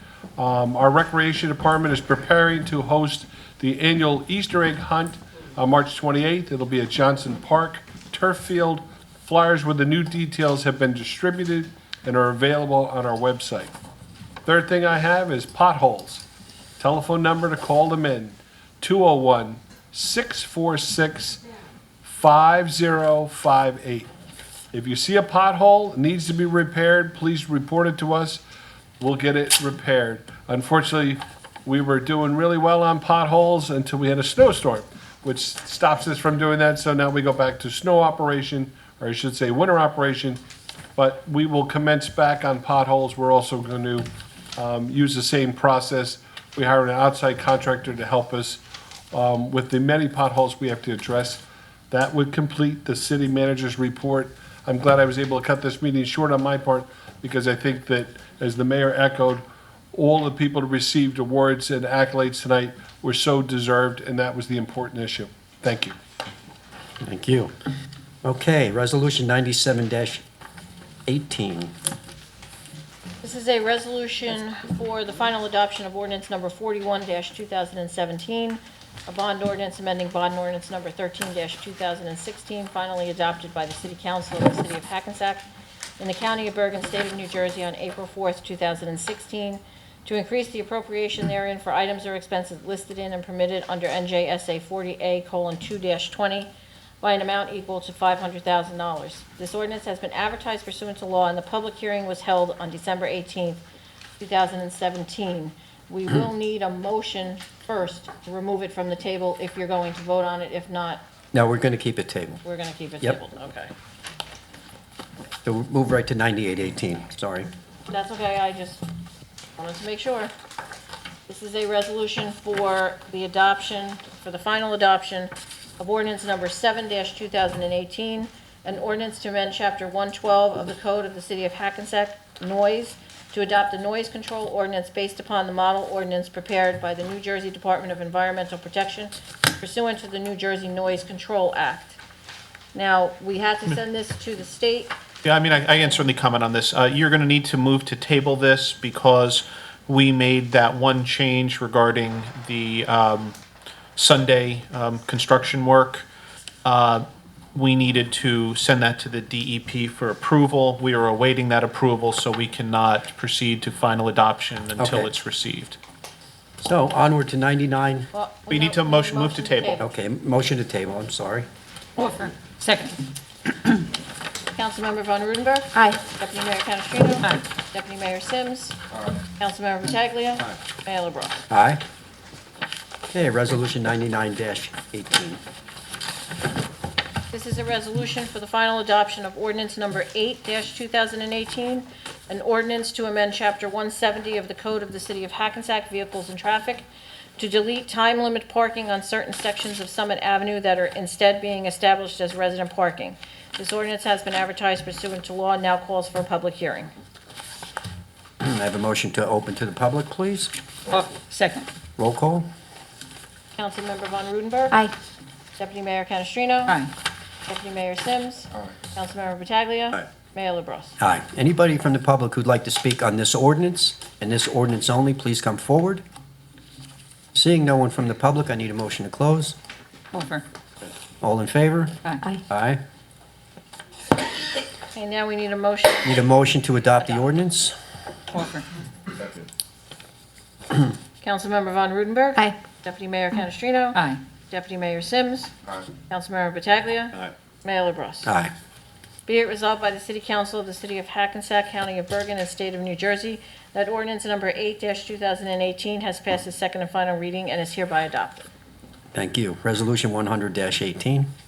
Um, Our Recreation Department is preparing to host the annual Easter egg hunt on March 28th. It'll be at Johnson Park Turf Field. Flyers with the new details have been distributed and are available on our website. Third thing I have is potholes. Telephone number to call them in, 201 646 5058. If you see a pothole, it needs to be repaired, please report it to us. We'll get it repaired. Unfortunately, we were doing really well on potholes until we had a snowstorm, which stops us from doing that. So now we go back to snow operation, or I should say winter operation. But we will commence back on potholes. We're also going to um, use the same process. We hired an outside contractor to help us um, with the many potholes we have to address. That would complete the city manager's report. I'm glad I was able to cut this meeting short on my part because I think that, as the mayor echoed, all the people who received awards and accolades tonight were so deserved, and that was the important issue. Thank you. Thank you. Okay, Resolution 97-18. This is a resolution for the final adoption of ordinance number 41-2017, a bond ordinance amending bond ordinance number 13-2016, finally adopted by the City Council of the City of Hackensack in the County of Bergen, State of New Jersey on April 4th, 2016, to increase the appropriation therein for items or expenses listed in and permitted under NJSA 40A:2-20 by an amount equal to $500,000. This ordinance has been advertised pursuant to law, and the public hearing was held on December 18th, 2017. We will need a motion first to remove it from the table if you're going to vote on it. If not, Now, we're going to keep it table. we're going to keep it Yep. tabled. Okay. So we'll Move right to 98-18, sorry. That's okay, I just wanted to make sure. This is a resolution for the adoption, for the final adoption of ordinance number 7-2018, an ordinance to amend Chapter 112 of the Code of the City of Hackensack Noise to adopt a noise control ordinance based upon the model ordinance prepared by the New Jersey Department of Environmental Protection pursuant to the New Jersey Noise Control Act. Now, we had to Mm. send this to the state Yeah, I mean, I, I can certainly comment on this. Uh, you're going to need to move to table this because we made that one change regarding the um, Sunday um, construction work. Uh, we needed to send that to the DEP for approval. We are awaiting that approval, so we cannot proceed to final adoption until Okay. it's received. So onward to 99, Well, We need to uh, no, motion- move to table. okay, motion to table, I'm sorry. Offer. Second. Councilmember Von Rudenberg. Aye. Deputy Mayor Canestrino. Aye. Deputy Mayor Sims. Councilmember Pataglia. Mayor LaBrus. Aye. Okay, Resolution 99-18. This is a resolution for the final adoption of ordinance number 8-2018, an ordinance to amend Chapter 170 of the Code of the City of Hackensack Vehicles and Traffic to delete time limit parking on certain sections of Summit Avenue that are instead being established as resident parking. This ordinance has been advertised pursuant to law and now calls for a public hearing. Hmm, I have a motion to open to the public, please. Offer. Oh, Second. Roll call. Councilmember Von Rudenberg. Aye. Deputy Mayor Canestrino. Aye. Deputy Mayor Sims. Councilmember Pataglia. Aye. Mayor LaBrus. Aye. Anybody from the public who'd like to speak on this ordinance and this ordinance only, please come forward. Seeing no one from the public, I need a motion to close. Offer. All in favor? Aye. Aye. Okay, now we need a motion. Need a motion to adopt the ordinance? Offer. Councilmember Von Rudenberg. Aye. Deputy Mayor Canestrino. Aye. Deputy Mayor Sims. Councilmember Pataglia. Mayor LaBrus. Aye. Be it resolved by the City Council of the City of Hackensack, County of Bergen, and State of New Jersey that ordinance number 8-2018 has passed its second and final reading and is hereby adopted. Thank you. Resolution 100-18.